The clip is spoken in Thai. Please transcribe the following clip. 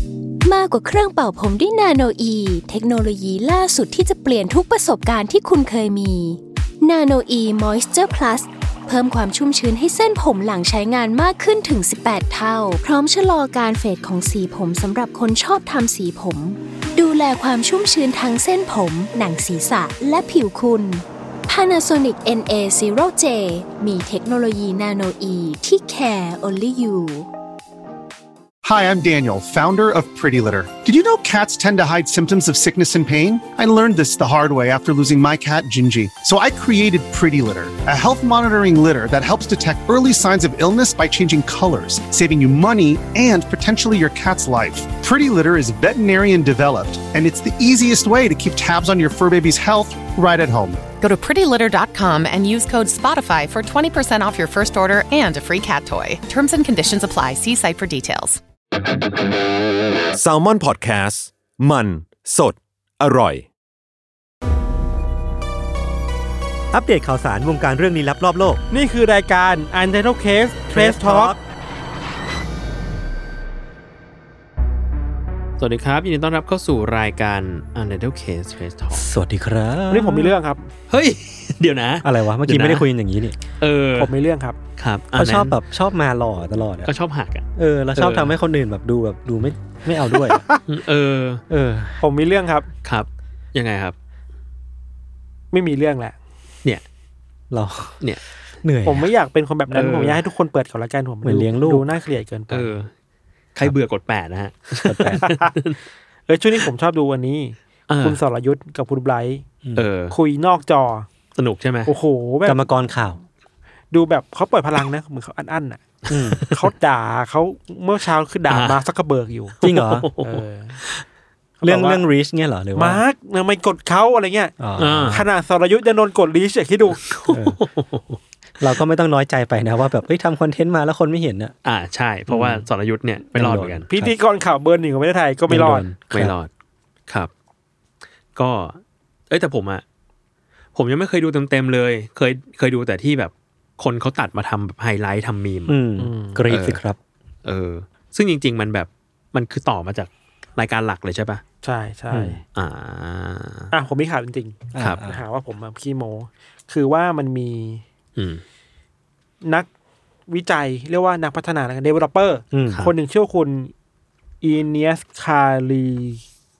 มากกว่าเครื่องเป่าผมด้วยนาโนอีเทคโนโลยีล่าสุดที่จะเปลี่ยนทุกประสบการณ์ที่คุณเคยมีนาโนอีมอยส์เจอร์พลัสเพิ่มความชุ่มชื้นให้เส้นผมหลังใช้งานมากขึ้นถึง 18 เท่า พร้อมชะลอการเฟดของสีผมสำหรับคนชอบทำสีผม ดูแลความชุ่มชื้นทั้งเส้นผม หนังศีรษะและผิวคุณ Panasonic NA0J มีเทคโนโลยีนาโนอีที่ care only you Hi, I'm Daniel, founder of Pretty Litter. Did you know cats tend to hide symptoms of sickness and pain? I learned this the hard way after losing my cat, Gingy. So I created Pretty Litter, a health monitoring litter that helps detect early signs of illness by changing colors, saving you money and potentially your cat's life. Pretty Litter is veterinarian developed, and it's the easiest way to keep tabs on your fur baby's health right at home. Go to prettylitter.com and use code SPOTIFY for 20% off your first order and a free cat toy. Terms and conditions apply. See site for details. แซลมอนพอดแคสต์มันสดอร่อย อัปเดตข่าวสารวงการเรื่องลี้ลับรอบโลก นี่คือรายการ u n t i t l e d Case Trace Talk สวัสดีครับ ยินดีต้อนรับเข้าสู่รายการ u n t i t l e d Case Trace Talk สวัสดีครับ วันนี้ผมมีเรื่องครับ เฮ้ย เดี๋ยวนะ อะไรวะ เมื่อกี้ไม่ได้คุยกันอย่างนี้นี่ เออ ผมมีเรื่องครับ ครับะ เขาชอบ นั้น แบบชอบมาหล่อตลอดอะ ก็ชอบหักอ่ะ เออแล้วชอบ เออ ทำให้คนอื่นแบบดูแบบดูไม่ไม่เอา ด้วยอะ เออ เออ ผมมีเรื่องครับ ครับ ยังไงครับ ไม่มีเรื่องแหละ เนี่ย เรา เนี่ย เหนื่อยอะ ผมไม่อยากเป็นคนแบบนั้น เออ ผมอยากให้ทุกคนเปิดเขาละกันผม เหมือนเลี้ยงลูก ดูน่าเกลียดเกินไป เออ ใครเบื่อกดแปดนะฮะ แปลก เออช่วงนี้ผมชอบดูอันนี้ เออ คุณสรยุทธ์กับคุณไบรท์ เออ คุยนอกจอ สนุกใช่ไหม โอ้โหแบ ๆกร บ รมกรข่าว ดูแบบเขาปล่อยพลังนะ เหมือนเขาอันอั้นอ่ะ อืม เขาด่าเขาเมื่อเช้าคือด่ามาร์คซักกระเบิร์กอยู่ จริงเหรอ เออ เรื่อง ขาบกว่า เรื่องรีชเนี่ยเหรอหรือว่า มาร์คทำไมกดเขาอะไรเงี้ย อ๋อ อ่า ขนาดสรยุทธ์ยังโดนกดลีชอย่างที่ดู เออเราก็ไม่ต้องน้อยใจไปนะว่าแบบเอ้ยทำคอนเทนต์มาแล้วคนไม่เห็นอะ อ่าใช่ เพราะว่าสรยุทธ์เนี่ยไม่รอดเหมือนกัน พิธีกรข่าวเบอร์หนึ่งของประเทศไทยก็ไม่รอด ไม่รอดครับ ก็ เอ้ยแต่ผมอะผมยังไม่เคยดูเต็มๆเลย เคยเคยดูแต่ที่แบบคนเขาตัดมาทำแบบไฮไลท์ทำมีมอะ อืม อืม กรีด เออ สิครับ เออ ซึ่งจริง ๆ มันแบบมันคือต่อมาจากรายการหลักเลยใช่ปะ ใช่ใช่ อืม อ่า อ่ะผมมีข่าวจริงๆ ครับ อ่า หาว่าผมแบบขี้โม คือว่ามันมี อืม นักวิจัยเรียกว่านักพัฒนาแล้วกันเดเวลลอปเปอร์ อืม ครับ คนหนึ่งชื่อว่าคุณอีเนียสคารี